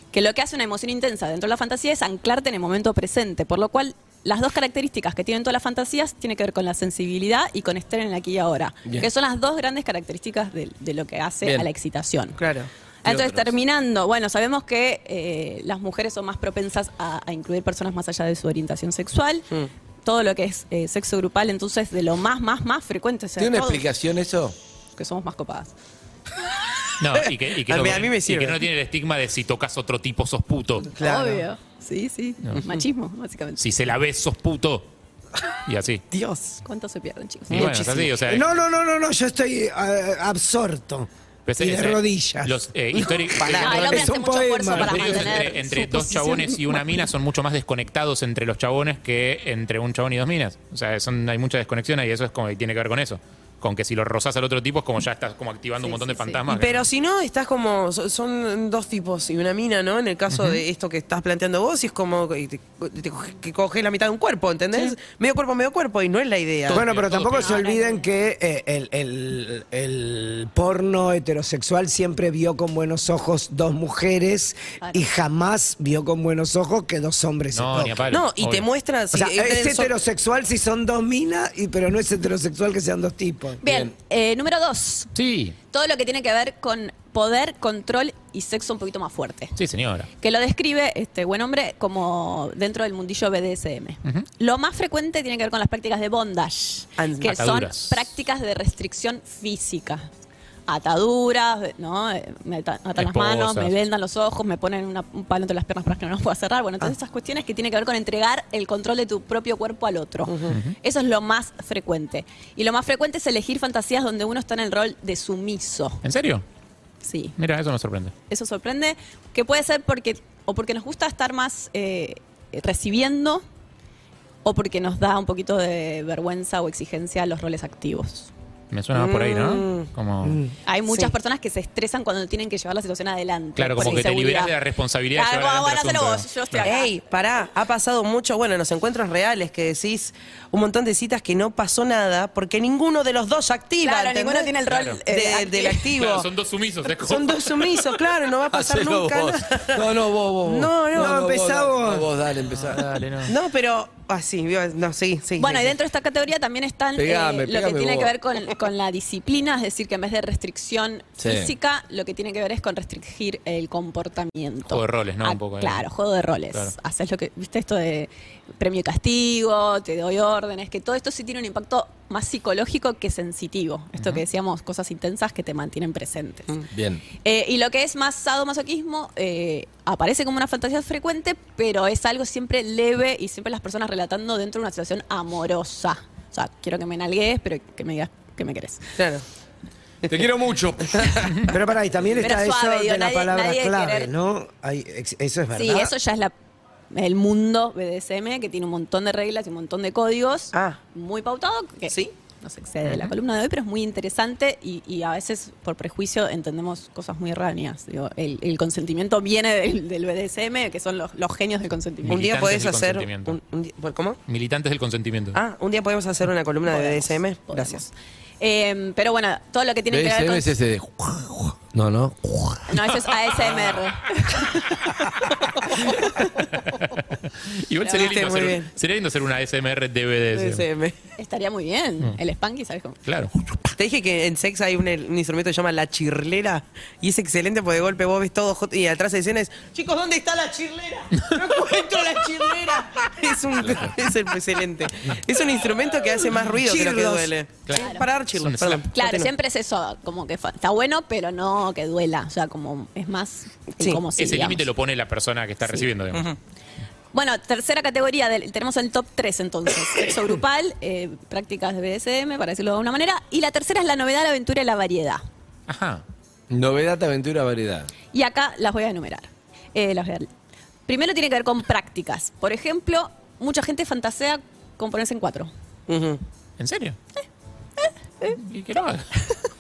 que lo que hace una emoción intensa dentro de la fantasía es anclarte en el momento presente, por lo cual las dos características que tienen todas las fantasías tienen que ver con la sensibilidad y con estar en el aquí y ahora, Bien. que son las dos grandes características de, de lo que hace Bien. a la excitación. Claro. Entonces, otros? terminando, bueno, sabemos que eh, las mujeres son más propensas a, a incluir personas más allá de su orientación sexual. Todo lo que es eh, sexo grupal, entonces, de lo más, más, más frecuente. o sea, ¿Tiene una todos explicación eso? Que somos más copadas. No, y que, y que A no, mí- a mí me y que sirve. no tiene el estigma de si tocas otro tipo sos puto. Claro. Obvio. Sí, sí. Machismo, básicamente. Si se la ves sos puto. Y así. Dios. ¿Cuánto se pierden, chicos? Y bueno, es así, o sea, No, no, no, no, no, yo estoy eh, absorto. Pues, y de eh, rodillas. Los, eh, históric- pará. Ah, el hombre Es hace un mucho esfuerzo poema. para Los pedidos mantener entre, entre su dos posición. chabones y una mina son mucho más desconectados entre los chabones que entre un chabón y dos minas. O sea, son- hay mucha desconexión ahí, eso es como, y tiene que ver con eso. Con que si lo rozás al otro tipo es como ya estás como activando Sí, un montón sí, de sí. fantasmas. que- Pero si no, estás como. so- Son dos tipos y una mina, ¿no? En el caso de esto que estás planteando vos, y es como. y te- te coge- que coges la mitad de un cuerpo, ¿entendés? Medio cuerpo, medio cuerpo, y no es la idea. Todo. Bueno, pero todo tampoco pega. se olviden que eh, el, el- el porno heterosexual siempre vio con buenos ojos dos mujeres Claro. y jamás vio con buenos ojos que dos hombres No, se ni a toquen. palo. no, y te obvio. muestra. O si sea, entran es en so- heterosexual si son dos minas, y, pero no es heterosexual que sean dos tipos. Bien, eh, número dos. Sí, Todo lo que tiene que ver con poder, control y sexo un poquito más fuerte. sí, señora. que lo describe este buen hombre como dentro del mundillo BDSM. Lo más frecuente tiene que ver con las prácticas de bondage, And- que Ataduras. son prácticas de restricción física. Ataduras, ¿no? Eh, Me ata- atan las manos, Esposas. me vendan los ojos, me ponen una- un palo entre las piernas para que no los pueda cerrar. Bueno, todas esas cuestiones que tienen que ver con entregar el control de tu propio cuerpo al otro. Eso es lo más frecuente. Y lo más frecuente es elegir fantasías donde uno está en el rol de sumiso. ¿En serio? Sí Mira, eso me sorprende. eso sorprende, que puede ser porque o porque nos gusta estar más eh, recibiendo o porque nos da un poquito de vergüenza o exigencia los roles activos. Me suena más por ahí, ¿no? Como... Hay muchas Sí. personas que se estresan cuando tienen que llevar la situación adelante. Claro, por como que te inseguridad. liberas de la responsabilidad. de Claro, llevar como, adelante el bueno, hacelo asunto. vos, yo estoy acá. Ey, pará, ha pasado mucho, bueno, en los encuentros reales que decís un montón de citas que no pasó nada porque ninguno de los dos activa. Claro, ¿entendés? ninguno tiene el rol Claro. eh, De- activo. del activo. Claro, son dos sumisos. es como- Son dos sumisos, claro, no va a pasar Hacelo nunca. vos. nada. No, no, vos, vos. vos. No, no, vos, empezá dale, vos. no, vos, dale, empezá. Dale, no. No, pero así, no, sí, sí. Bueno, sí, y sí. dentro de esta categoría también están eh, Pegame, lo que pegame tiene vos. que ver con, con la disciplina, es decir, que en vez de restricción Sí. física, lo que tiene que ver es con restringir el comportamiento. Juego de roles, ¿no? Un Ah, poco, eh. Claro, juego de roles. Claro. Haces lo que, viste esto de premio y castigo, te doy órdenes, que todo esto sí tiene un impacto más psicológico que sensitivo. Esto que decíamos, cosas intensas que te mantienen presentes. Mm, Bien. Eh, y lo que es más sadomasoquismo eh, aparece como una fantasía frecuente, pero es algo siempre leve y siempre las personas relatando dentro de una situación amorosa. O sea, quiero que me nalgues, pero que me digas que me querés. Claro. Te quiero mucho. Pero pará, y también Pero está suave, eso digo, de la nadie- palabra nadie clave, querer- ¿no? Hay- ex- eso es verdad. Sí, eso ya es la, el mundo BDSM, que tiene un montón de reglas y un montón de códigos. Ah. Muy pautado, que Sí. nos excede de la columna de hoy, pero es muy interesante y, y a veces por prejuicio entendemos cosas muy erróneas. Digo, el, el consentimiento viene del, del BDSM, que son los, los genios del consentimiento. Un día Militantes podés del hacer. consentimiento. un- un di- ¿Cómo? Militantes del consentimiento. Ah, un día podemos hacer una columna de Podemos, BDSM. podemos. Gracias. Eh, pero bueno, todo lo que tiene que ver BSM con... es ese de. No, no. No, eso es ASMR. Igual La sería lindo, verdad. Muy hacer un- bien. sería lindo hacer una SMR DVD. BDSM. Estaría muy bien. Mm. El spanky, ¿sabes cómo? Claro. Te dije que en sex hay un, un instrumento que se llama la chirlera y es excelente porque de golpe vos ves todo hot- y atrás de escena es chicos, ¿dónde está la chirlera? No encuentro la chirlera. Es un es el- excelente. Es un instrumento que hace más ruido que lo que Chirlos. duele. Claro. Es Para dar chirlos, Son perdón. slap. Claro, Continúa. siempre es eso, como que fa- está bueno, pero no que duela. O sea, como es más Sí, como si. Ese digamos. límite lo pone la persona que está recibiendo, digamos. Bueno, tercera categoría, del- tenemos el top 3 entonces. Sexo grupal, eh, prácticas de BDSM, para decirlo de alguna manera. Y la tercera es la novedad, la aventura y la variedad. Ajá. Novedad, aventura, variedad. Y acá las voy a enumerar. Eh, las voy a leer. Primero tiene que ver con prácticas. Por ejemplo, mucha gente fantasea con ponerse en cuatro. Ujú. ¿En serio? Eh, ¿Y qué no?